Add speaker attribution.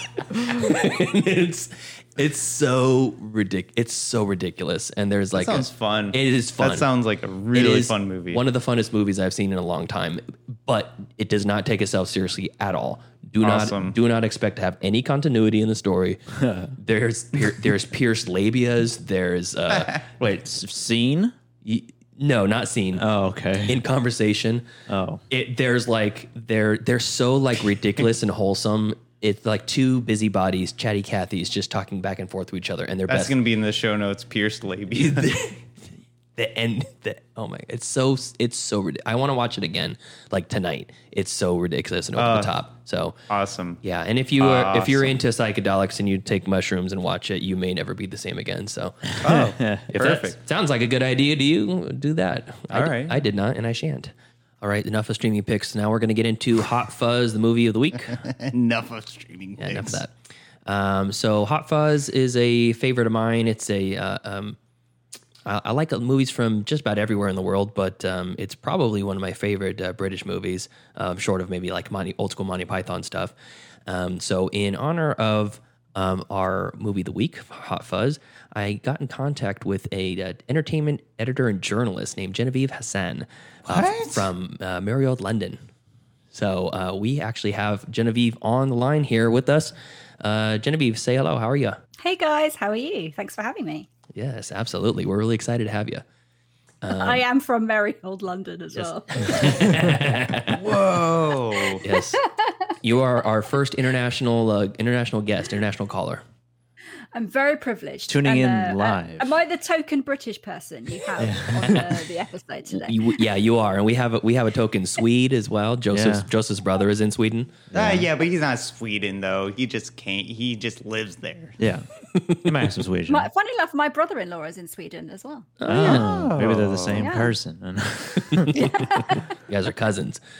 Speaker 1: And it's it's so ridic it's so ridiculous, and there's
Speaker 2: That
Speaker 1: like a-
Speaker 2: sounds fun.
Speaker 1: It is
Speaker 2: That
Speaker 1: fun.
Speaker 2: sounds like a
Speaker 1: It
Speaker 2: really
Speaker 1: is
Speaker 2: fun movie.
Speaker 1: One of the funnest movies I've seen in a long time, but it does not take itself seriously at all. Do
Speaker 2: Awesome.
Speaker 1: not do not expect to have any continuity in the story. there's pier- there's pierced labias. There's uh,
Speaker 3: wait scene.
Speaker 1: no, not scene.
Speaker 3: Oh, okay.
Speaker 1: In conversation.
Speaker 3: Oh.
Speaker 1: It there's like they're they're so like ridiculous and wholesome. It's like two busybodies, chatty Cathy's, just talking back and forth to each other, and they're
Speaker 2: That's
Speaker 1: best
Speaker 2: going to be in the show notes. Pierce labia.
Speaker 1: the end the oh my it's so it's so rid- i want to watch it again like tonight it's so ridiculous and over
Speaker 2: Uh,
Speaker 1: the top so
Speaker 2: awesome
Speaker 1: yeah and if you are if you're into psychedelics and you take mushrooms and watch it you may never be the same again so
Speaker 3: Oh,
Speaker 1: if
Speaker 3: perfect.
Speaker 1: that sounds like a good idea to you do that I
Speaker 3: All
Speaker 1: di-
Speaker 3: right.
Speaker 1: i did not and i shan't all right enough of streaming picks now we're going to get into hot fuzz the movie of the week
Speaker 2: enough of streaming.
Speaker 1: yeah, enough of
Speaker 2: things.
Speaker 1: that. Um, so Hot Fuzz is a favorite of mine. It's a uh, um, I, I like movies from just about everywhere in the world, but um, it's probably one of my favorite uh, British movies, um, short of maybe like Monty, old school Monty Python stuff. Um, so in honor of um, our movie of the week, Hot Fuzz, I got in contact with a uh, entertainment editor and journalist named Genevieve Hassan uh, from uh, Marriott, London. So uh, we actually have Genevieve on the line here with us. Uh, Genevieve, say hello. How are you?
Speaker 4: Hey guys, how are you? Thanks for having me.
Speaker 1: Yes, absolutely. We're really excited to have you. Um,
Speaker 4: I am from merry old London as well.
Speaker 1: Whoa! Yes, you are our first international uh, international guest, international caller.
Speaker 4: I'm very privileged.
Speaker 1: Tuning
Speaker 4: And,
Speaker 1: in
Speaker 4: uh,
Speaker 1: live.
Speaker 4: am I the token British person you have on uh, the, the episode today?
Speaker 1: You, yeah, you are, and we have a, we have a token Swede as well. Joseph's Joseph's brother is in Sweden.
Speaker 2: Ah, yeah, but he's not Sweden though. He just can't. He just lives there.
Speaker 1: Yeah,
Speaker 3: you might have some Swedish.
Speaker 4: My, funny enough, my brother-in-law is in Sweden as well.
Speaker 3: Oh, maybe they're the same
Speaker 4: Yeah.
Speaker 3: person. Mm-hmm.
Speaker 1: You guys are cousins.